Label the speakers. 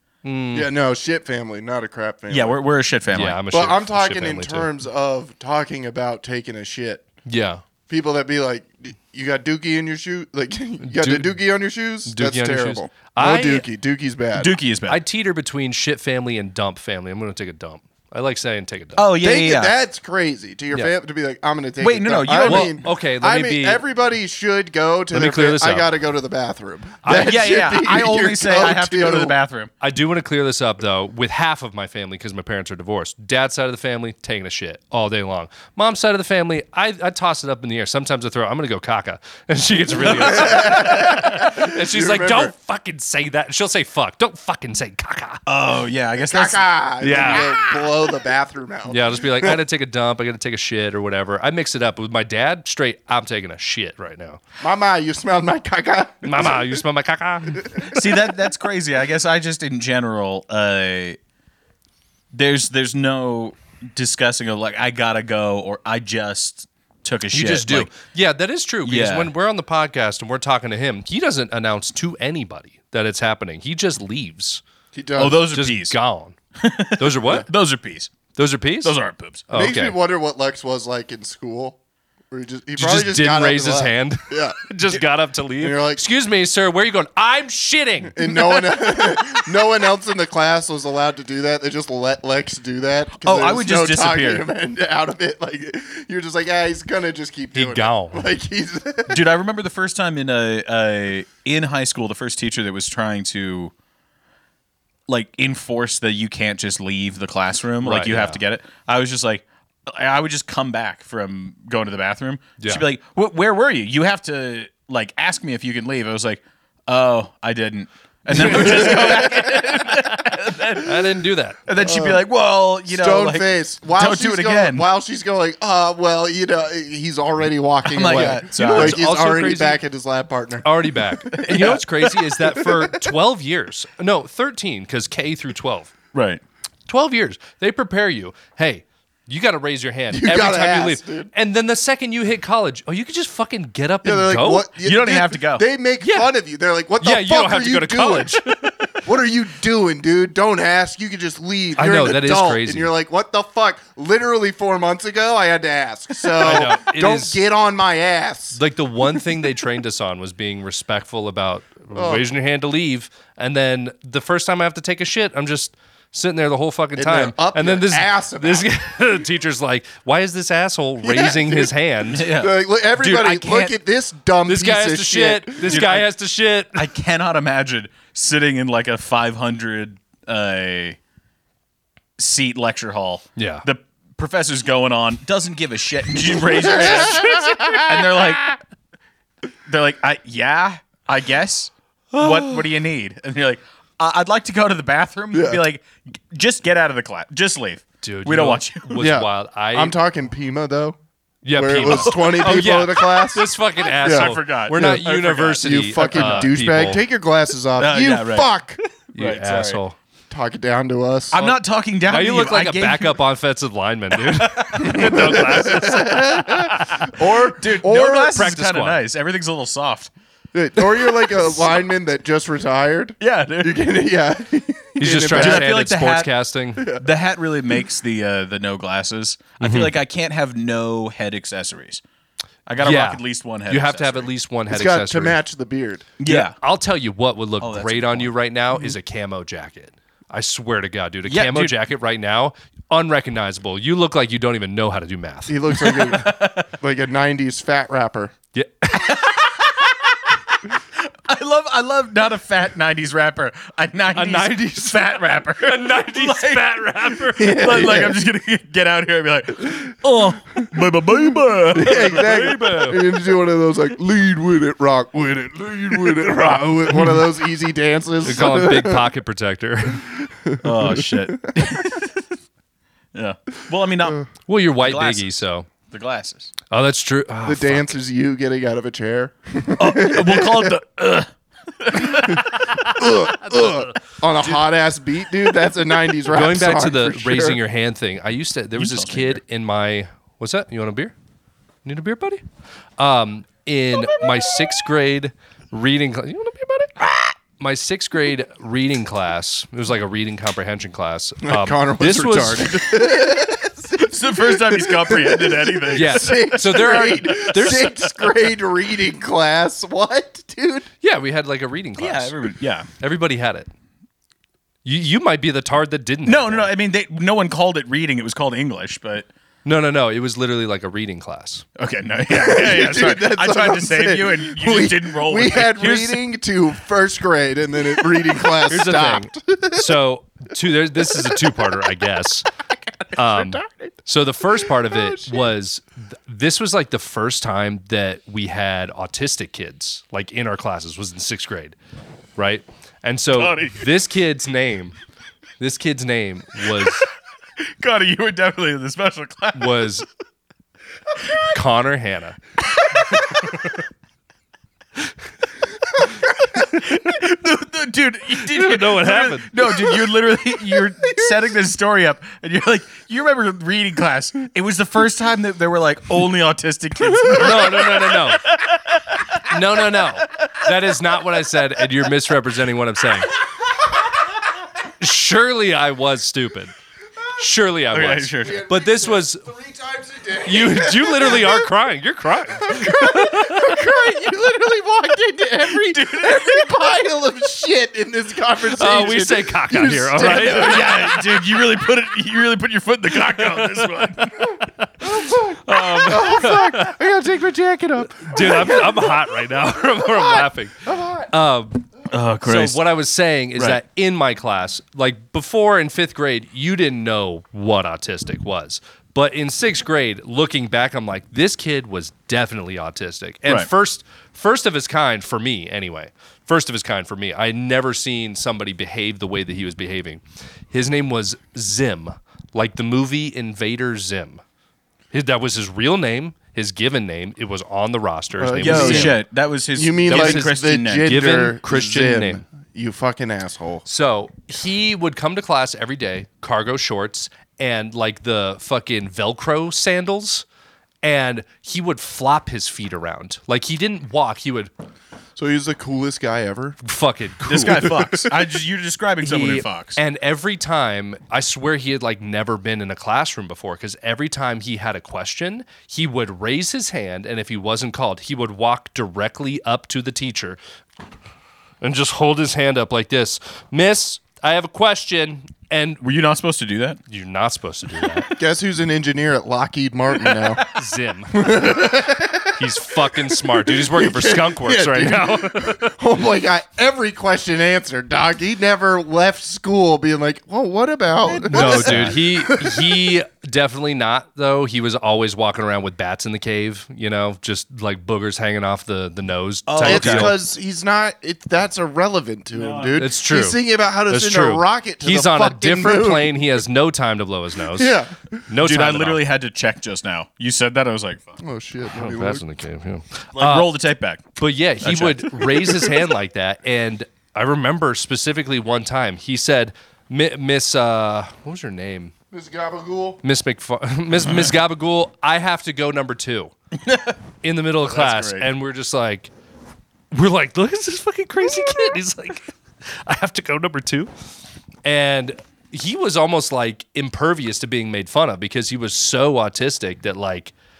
Speaker 1: yeah, no shit family, not a crap family.
Speaker 2: Yeah, we're, we're a shit family.
Speaker 3: Yeah, I'm a.
Speaker 1: but
Speaker 3: shit,
Speaker 1: I'm
Speaker 3: shit
Speaker 1: talking in
Speaker 3: family, too.
Speaker 1: terms of talking about taking a shit.
Speaker 3: Yeah,
Speaker 1: People that be like, "D- "You got Dookie in your shoe? Like you got the
Speaker 3: Doo-
Speaker 1: Dookie on your shoes? That's
Speaker 3: on your shoes.
Speaker 1: terrible. No
Speaker 3: I-
Speaker 1: Dookie. Dookie's bad.
Speaker 2: Dookie is bad.
Speaker 3: I teeter between shit family and dump family. I'm gonna take a dump. I like saying take a dump.
Speaker 2: oh yeah,
Speaker 1: Take
Speaker 2: yeah,
Speaker 1: it-
Speaker 2: yeah.
Speaker 1: That's crazy to your
Speaker 3: Yeah.
Speaker 1: fam to be like, I'm gonna take.
Speaker 2: Wait,
Speaker 1: it
Speaker 2: no,
Speaker 1: down."
Speaker 2: no, you
Speaker 1: I
Speaker 2: don't-
Speaker 3: Well,
Speaker 1: mean,
Speaker 3: okay, let
Speaker 1: I
Speaker 3: me
Speaker 1: mean,
Speaker 3: be-
Speaker 1: everybody should go to.
Speaker 3: Let me
Speaker 1: their
Speaker 3: clear
Speaker 1: fam-
Speaker 3: this
Speaker 1: I
Speaker 3: up.
Speaker 1: gotta go to the bathroom.
Speaker 3: I-
Speaker 1: That
Speaker 2: yeah,
Speaker 1: should
Speaker 2: yeah.
Speaker 1: be
Speaker 2: I
Speaker 1: your
Speaker 2: only say I have to go to the
Speaker 1: go-to.
Speaker 2: bathroom.
Speaker 3: I do want to clear this up though with half of my family because my parents are divorced. Dad's side of the family taking a shit all day long. Mom's side of the family, I, I toss it up in the air. Sometimes I throw, I'm gonna go caca, and she gets really upset. and she's like,
Speaker 1: remember-
Speaker 3: "Don't fucking say that." And she'll say, "Fuck, don't fucking say caca."
Speaker 2: Oh yeah, I guess that's
Speaker 1: Caca. And
Speaker 3: Yeah.
Speaker 1: then Blow the bathroom out.
Speaker 3: Yeah, I'll just be like, I gotta take a dump, I gotta take a shit or whatever. I mix it up with my dad. Straight, I'm taking a shit right now.
Speaker 1: Mama, you smelled my caca.
Speaker 3: Mama, you smell my caca?
Speaker 2: see that that's crazy. I guess I just in general, uh, there's there's no discussing of like I gotta go or I just took a shit.
Speaker 3: You just do.
Speaker 2: Like,
Speaker 3: yeah, that is true. Because
Speaker 2: Yeah.
Speaker 3: when we're on the podcast and we're talking to him, he doesn't announce to anybody that it's happening. He just leaves.
Speaker 1: He does.
Speaker 2: oh, those are
Speaker 3: Just
Speaker 2: peas.
Speaker 3: gone. Those are what?
Speaker 2: Those are peas.
Speaker 3: Those are peas?
Speaker 2: Those aren't poops.
Speaker 3: Oh,
Speaker 1: Makes
Speaker 3: okay.
Speaker 1: me wonder what Lex was like in school. Where he just he
Speaker 3: You
Speaker 1: probably
Speaker 3: just,
Speaker 1: just, got up
Speaker 3: didn't raise
Speaker 1: and
Speaker 3: his
Speaker 1: left.
Speaker 3: hand.
Speaker 1: Yeah.
Speaker 3: just got up to leave.
Speaker 1: you're like-
Speaker 3: Excuse me, sir, where are you going? I'm shitting.
Speaker 1: And no one, no one else in the class was allowed to do that. They just let Lex do that. 'cause
Speaker 2: Oh,
Speaker 1: there
Speaker 2: I
Speaker 1: was
Speaker 2: would just
Speaker 1: talking
Speaker 2: disappear.
Speaker 1: him and out of it. Like you're just like, yeah, he's gonna just keep
Speaker 3: He
Speaker 1: doing.
Speaker 3: gone.
Speaker 1: It. Like he's.
Speaker 2: Dude, I remember the first time in a, a in high school, the first teacher that was trying to like enforce that you can't just leave the classroom, like
Speaker 3: Right,
Speaker 2: you have
Speaker 3: yeah.
Speaker 2: to get it. I was just like, I I would just come back from going to the bathroom.
Speaker 3: Yeah.
Speaker 2: She'd be like, "Wh- "Where were you? You have to like ask me if you can leave." I was like, "Oh, I didn't." and then we would just go,
Speaker 3: I didn't do that.
Speaker 2: and then she'd be like, "Well, you know,
Speaker 1: Stone
Speaker 2: like,
Speaker 1: face. While
Speaker 2: don't
Speaker 1: she's
Speaker 2: do it
Speaker 1: going,
Speaker 2: again."
Speaker 1: While she's going, uh, well, you know, he's already walking
Speaker 2: I'm like,
Speaker 1: away.
Speaker 2: uh, You know
Speaker 1: like
Speaker 3: what's
Speaker 1: he's
Speaker 3: also
Speaker 1: already
Speaker 3: crazy?
Speaker 1: back at his lab partner.
Speaker 3: Already back. And you know what's crazy is that for 12 years, no, 13, because K through 12,
Speaker 2: Right.
Speaker 3: 12 years, they prepare you. Hey, you got to raise your hand every time
Speaker 1: gotta
Speaker 3: you leave.
Speaker 1: ask, dude.
Speaker 3: And then the second you hit college, oh, you could just fucking get up
Speaker 1: Yeah,
Speaker 3: and
Speaker 1: they're like,
Speaker 3: go.
Speaker 1: what?
Speaker 2: You don't even have to go.
Speaker 1: They make
Speaker 3: Yeah.
Speaker 1: fun of you. They're like, what the
Speaker 3: Yeah,
Speaker 1: fuck
Speaker 3: you don't
Speaker 1: are
Speaker 3: have to
Speaker 1: you
Speaker 3: go to
Speaker 1: doing?
Speaker 3: college.
Speaker 1: what are you doing, dude? Don't ask. You can just leave.
Speaker 3: I
Speaker 1: You're
Speaker 3: know,
Speaker 1: an
Speaker 3: that is
Speaker 1: adult.
Speaker 3: crazy.
Speaker 1: And you're like, what the fuck? Literally four months ago, I had to ask. So
Speaker 3: know. It
Speaker 1: don't
Speaker 3: is-
Speaker 1: get on my ass.
Speaker 3: like the one thing they trained us on was being respectful about
Speaker 1: Oh.
Speaker 3: raising your hand to leave. And then the first time I have to take a shit, I'm just sitting there the whole fucking
Speaker 1: they're
Speaker 3: time.
Speaker 1: up
Speaker 3: and then
Speaker 1: your
Speaker 3: this
Speaker 1: ass about
Speaker 3: this the teacher's like, "Why is this asshole raising his hand?
Speaker 2: Yeah.
Speaker 1: They're like, "Look, everybody,
Speaker 2: can't-
Speaker 1: look at this dumb
Speaker 3: This
Speaker 1: piece
Speaker 3: guy
Speaker 1: of
Speaker 3: has to shit. This
Speaker 2: Dude,
Speaker 3: guy
Speaker 2: I-
Speaker 3: has to shit."
Speaker 2: I cannot imagine sitting in like a 500 uh, seat lecture hall.
Speaker 3: Yeah.
Speaker 2: The professor's going on, doesn't give a shit. and You raise your hand. and they're like, they're like, I, yeah, I guess. What What do you need? And you're like, I- I'd like to go to the bathroom. You'd Be like, just get out of the class. Just leave.
Speaker 3: Dude,
Speaker 2: we
Speaker 3: you
Speaker 2: don't
Speaker 3: know
Speaker 2: want you.
Speaker 3: what Was wild. I
Speaker 1: I'm talking Pima though.
Speaker 3: yeah,
Speaker 1: where
Speaker 3: Pima. Oh,
Speaker 1: it was 20 people
Speaker 3: yeah.
Speaker 1: in a class.
Speaker 3: this fucking asshole.
Speaker 2: I forgot.
Speaker 3: We're
Speaker 2: Yeah, I
Speaker 3: not
Speaker 2: forgot.
Speaker 3: university.
Speaker 1: you fucking
Speaker 3: uh,
Speaker 1: douchebag.
Speaker 3: people. Uh,
Speaker 1: Take your glasses off.
Speaker 2: Oh,
Speaker 1: you
Speaker 2: yeah, right.
Speaker 1: fuck.
Speaker 3: you
Speaker 2: Right, sorry.
Speaker 3: asshole.
Speaker 1: Talk it down to us.
Speaker 2: I'm not talking down
Speaker 3: Now
Speaker 2: to
Speaker 3: you look like
Speaker 2: I
Speaker 3: a
Speaker 2: gave you-
Speaker 3: backup offensive lineman, dude.
Speaker 1: or
Speaker 2: Dude,
Speaker 1: or,
Speaker 2: no glasses is
Speaker 3: practice
Speaker 2: kind of
Speaker 3: squad.
Speaker 2: nice. Everything's a little soft.
Speaker 1: or you're like a lineman that just retired.
Speaker 2: Yeah, dude.
Speaker 1: yeah.
Speaker 3: He's
Speaker 1: In
Speaker 3: just
Speaker 1: the
Speaker 3: trying
Speaker 1: back.
Speaker 2: Dude, I
Speaker 3: to stand
Speaker 2: feel
Speaker 3: at
Speaker 2: like the hat-
Speaker 3: sportscasting.
Speaker 2: The hat really makes the uh, the no glasses. I feel like I can't have no head accessories. I gotta
Speaker 3: Yeah.
Speaker 2: rock at least one head.
Speaker 3: You have to have at
Speaker 2: accessory.
Speaker 3: least one head
Speaker 1: It's got to
Speaker 3: accessory.
Speaker 1: match the beard.
Speaker 2: yeah. Oh,
Speaker 3: I'll tell you what would look
Speaker 2: that's
Speaker 3: great
Speaker 2: a good
Speaker 3: on you right now is a camo jacket. I swear to God, dude, a
Speaker 2: Yeah,
Speaker 3: camo
Speaker 2: dude.
Speaker 3: jacket right now, unrecognizable. You look like you don't even know how to do math.
Speaker 1: He looks like a like a '90s fat rapper.
Speaker 3: Yeah.
Speaker 2: I love I love not a fat '90s rapper, a '90s,
Speaker 3: 90s
Speaker 2: fat rapper, a '90s fat rapper. like, like, I'm just gonna get out here and be like, oh, baby, baby.
Speaker 1: Yeah, exactly. You're gonna do one of those like lead with it, rock with it, lead with it, rock with one of those easy
Speaker 3: They
Speaker 1: dances.
Speaker 3: call him Big Pocket Protector.
Speaker 2: Oh shit. yeah. Well, I mean, not
Speaker 3: well, you're white
Speaker 2: Glasses.
Speaker 3: biggie, so.
Speaker 2: the glasses.
Speaker 3: Oh, that's true. Oh,
Speaker 1: the dance is you getting out of a chair
Speaker 2: We'll call it the. Uh,
Speaker 1: on a hot ass beat, dude. That's a '90s rap.
Speaker 3: going back to
Speaker 1: song
Speaker 3: the
Speaker 1: for
Speaker 3: raising
Speaker 1: sure.
Speaker 3: your hand thing, I used to. There was this
Speaker 2: told me
Speaker 3: kid in my. What's that? You want a beer? Need a beer, buddy? Um, in my sixth grade reading class, you want a beer, buddy? Ah! My sixth grade reading class. It was like a reading comprehension class. Um,
Speaker 1: Connor was
Speaker 3: this
Speaker 1: retarded.
Speaker 2: it's the first time he's comprehended anything.
Speaker 3: yeah.
Speaker 1: Sixth
Speaker 3: so there are.
Speaker 1: grade,
Speaker 3: There's,
Speaker 1: sixth grade reading class. What, dude?
Speaker 3: yeah, we had like a reading
Speaker 2: Yeah.
Speaker 3: class.
Speaker 2: Everybody, yeah.
Speaker 3: Everybody had it. You, you might be the tard that didn't.
Speaker 2: No,
Speaker 3: have
Speaker 2: no,
Speaker 3: one.
Speaker 2: no. I mean, they, no one called it reading. It was called English, but
Speaker 3: no, no, no. It was literally like a reading class.
Speaker 2: okay, no, yeah, yeah, yeah. sorry.
Speaker 1: Dude, that's
Speaker 2: I
Speaker 1: what
Speaker 2: tried
Speaker 1: I'm
Speaker 2: to save
Speaker 1: saying.
Speaker 2: you, and you just didn't roll.
Speaker 1: We
Speaker 2: with
Speaker 1: had
Speaker 2: it. Here's-
Speaker 1: reading to first grade, and then it reading class
Speaker 3: Here's
Speaker 1: stopped.
Speaker 3: the thing. So two, there, this is a two-parter, I guess. Um, so the first part of it was th- this was like the first time that we had autistic kids like in our classes was in sixth grade, right? And so
Speaker 2: Buddy.
Speaker 3: this kid's name, this kid's name was
Speaker 2: Connor, you were definitely in the special class.
Speaker 3: was Connor Hannah.
Speaker 2: dude, you didn't
Speaker 3: even know
Speaker 2: literally-
Speaker 3: what happened.
Speaker 2: No, dude, you're literally you're setting this story up, and you're like, you remember reading class? It was the first time that there were like only autistic kids.
Speaker 3: No, no, no, no, no. No, no, no. That is not what I said, and you're misrepresenting what I'm saying. Surely I was stupid. Surely I
Speaker 2: Okay,
Speaker 3: was.
Speaker 2: sure, sure.
Speaker 3: But this was
Speaker 1: Three times a day.
Speaker 3: you you literally are crying. You're crying.
Speaker 1: you literally walked into every every pile of shit in this conversation.
Speaker 3: Uh, we say cock out here, all right?
Speaker 2: yeah, dude, you really put it. You really put your foot in the cock on this one.
Speaker 1: Oh fuck! I gotta take my jacket off.
Speaker 3: Dude, I'm, I'm hot right now. I'm, I'm laughing. Um,
Speaker 2: Oh,
Speaker 3: So
Speaker 2: Christ.
Speaker 3: what I was saying is
Speaker 2: Right.
Speaker 3: that in my class, like before in fifth grade, you didn't know what autistic was. But in sixth grade, looking back, I'm like, this kid was definitely autistic. And
Speaker 2: Right.
Speaker 3: first first of his kind for me, anyway. First of his kind for me. I had never seen somebody behave the way that he was behaving. His name was Zim, like the movie Invader Zim. His, that was his real name, his given name. It was on the roster. His
Speaker 1: Uh,
Speaker 3: name
Speaker 1: yo,
Speaker 2: Yo,
Speaker 3: was Zim.
Speaker 2: shit. That was his.
Speaker 1: You mean
Speaker 2: that was
Speaker 1: like
Speaker 2: his
Speaker 1: the
Speaker 2: Christian name.
Speaker 1: gender
Speaker 3: Given Christian
Speaker 1: Zim,
Speaker 3: name.
Speaker 1: You fucking asshole.
Speaker 3: So he would come to class every day, cargo shorts and like the fucking Velcro sandals. And he would flop his feet around. Like he didn't walk, he would
Speaker 1: So he's the coolest guy ever.
Speaker 3: fucking cool.
Speaker 2: This guy fucks. I just, you're describing someone
Speaker 3: He-
Speaker 2: who fucks.
Speaker 3: And every time, I swear he had like never been in a classroom before because every time he had a question, he would raise his hand. And if he wasn't called, he would walk directly up to the teacher and just hold his hand up like this Miss, I have a question. And
Speaker 2: Were you not supposed to do that?
Speaker 3: you're not supposed to do that.
Speaker 1: Guess who's an engineer at Lockheed Martin now?
Speaker 3: Zim. He's fucking smart, dude. He's working for Skunkworks
Speaker 1: Yeah,
Speaker 3: right
Speaker 1: dude.
Speaker 3: now.
Speaker 1: oh my god, every question answered, dog. He never left school being like, well, what about?
Speaker 3: No, dude, he he definitely not though. He was always walking around with bats in the cave, you know, just like boogers hanging off the the nose. type
Speaker 1: Oh, It's
Speaker 2: Okay.
Speaker 3: deal.
Speaker 1: because he's not. It, that's irrelevant to him, dude.
Speaker 3: it's true.
Speaker 1: He's thinking about how to
Speaker 3: That's
Speaker 1: send
Speaker 3: true.
Speaker 1: a rocket to
Speaker 3: He's
Speaker 1: the
Speaker 3: on a
Speaker 1: fucking
Speaker 3: different
Speaker 1: moon.
Speaker 3: plane. He has no time to blow his nose.
Speaker 1: Yeah.
Speaker 3: no
Speaker 2: Dude,
Speaker 3: time.
Speaker 2: I
Speaker 3: at all.
Speaker 2: literally had to check just now. You said that, I was like, fuck.
Speaker 1: Oh shit! let me
Speaker 3: If
Speaker 1: look.
Speaker 3: That's in the cave. Yeah.
Speaker 2: Like, roll the tape back.
Speaker 3: But yeah, he
Speaker 2: checked.
Speaker 3: would raise his hand like that, and I remember specifically one time he said, "Mi- "Miss, uh, what was your name?"
Speaker 1: Miss Gabagool.
Speaker 3: Miss McF- Miss Miss Gabagool, I have to go number two in the middle of class,
Speaker 2: great.
Speaker 3: and we're just like, we're like, look at this fucking crazy kid. He's like, I have to go number two, and he was almost like impervious to being made fun of because he was so autistic that like